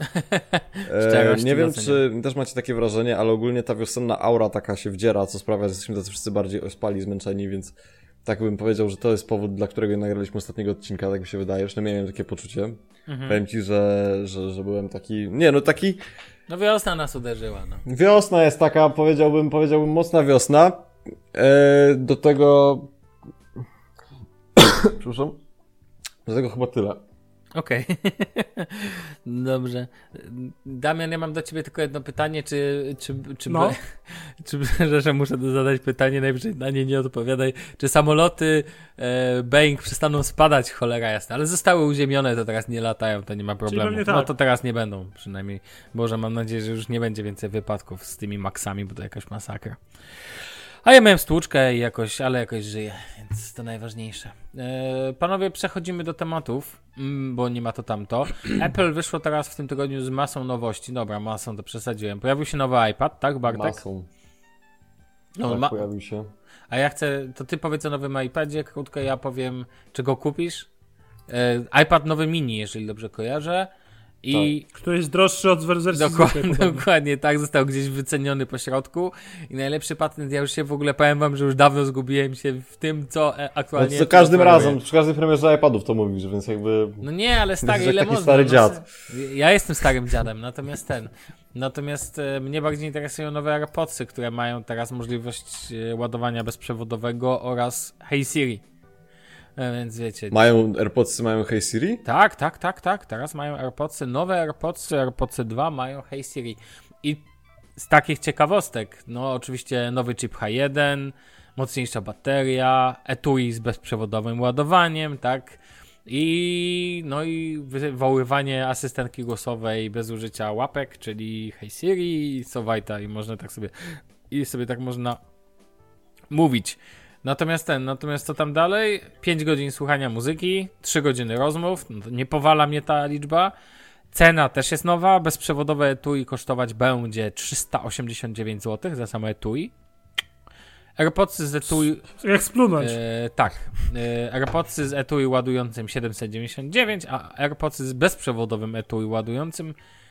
E, nie wiem, czy też macie takie wrażenie, ale ogólnie ta wiosenna aura taka się wdziera, co sprawia, że jesteśmy tacy wszyscy bardziej ospali, zmęczeni, więc tak bym powiedział, że to jest powód, dla którego nagraliśmy ostatniego odcinka, tak mi się wydaje, przynajmniej miałem takie poczucie. Mhm. Powiem ci, że, że, że byłem taki, nie no taki, No wiosna nas uderzyła, no. Wiosna jest taka, powiedziałbym, powiedziałbym mocna wiosna. E, do tego. Przepraszam. Do tego chyba tyle. Okej. Dobrze. Damian, ja mam do ciebie tylko jedno pytanie, czy... czy, czy, No. czy że, że muszę zadać pytanie, najwyżej na nie nie odpowiadaj. Czy samoloty e, Boeing przestaną spadać, cholera jasna, ale zostały uziemione, to teraz nie latają, to nie ma problemu. pewnie tak. No to teraz nie będą, przynajmniej. Boże, mam nadzieję, że już nie będzie więcej wypadków z tymi Maxami, bo to jakaś masakra. A ja miałem stłuczkę i jakoś, ale jakoś żyję, więc to najważniejsze. E, panowie, przechodzimy do tematów, mm, bo nie ma to tamto. Apple wyszło teraz w tym tygodniu z masą nowości. Dobra, masą to przesadziłem. Pojawił się nowy iPad, tak Bartek? Masą. No, tak, ma- pojawił się. a ja chcę, to ty powiedz o nowym iPadzie, krótko ja powiem, czy go kupisz. E, iPad nowy mini, jeżeli dobrze kojarzę. I Który jest droższy od wersji Dokładnie, dokładnie tak, został gdzieś wyceniony po środku. I najlepszy patent, ja już się w ogóle powiem wam, że już dawno zgubiłem się w tym, co e, No, aktualnie. co każdym oferuje. razem, przy każdej premierze iPadów to mówisz, więc jakby. No nie, ale stary, ile taki można? stary no, dziad. Ja jestem starym dziadem, natomiast ten. Natomiast e, mnie bardziej interesują nowe AirPodsy, które mają teraz możliwość e, ładowania bezprzewodowego oraz Hey Siri. E, więc wiecie. Mają AirPodsy, mają Hey Siri? Tak, tak, tak, tak. Teraz mają AirPodsy, nowe AirPodsy, AirPodsy 2 mają Hey Siri. I z takich ciekawostek, no oczywiście nowy chip H1, mocniejsza bateria, etui z bezprzewodowym ładowaniem, tak? I no i wywoływanie asystentki głosowej bez użycia łapek, czyli Hey Siri i Sowajta i można tak sobie i sobie tak można mówić. Natomiast ten, natomiast co tam dalej? 5 godzin słuchania muzyki, 3 godziny rozmów, nie powala mnie ta liczba. Cena też jest nowa, bezprzewodowe etui kosztować będzie 389 zł za same etui. AirPodsy z etui, Jak splunąć. e, tak, e, AirPodsy z etui ładującym 799, a AirPodsy z bezprzewodowym etui ładującym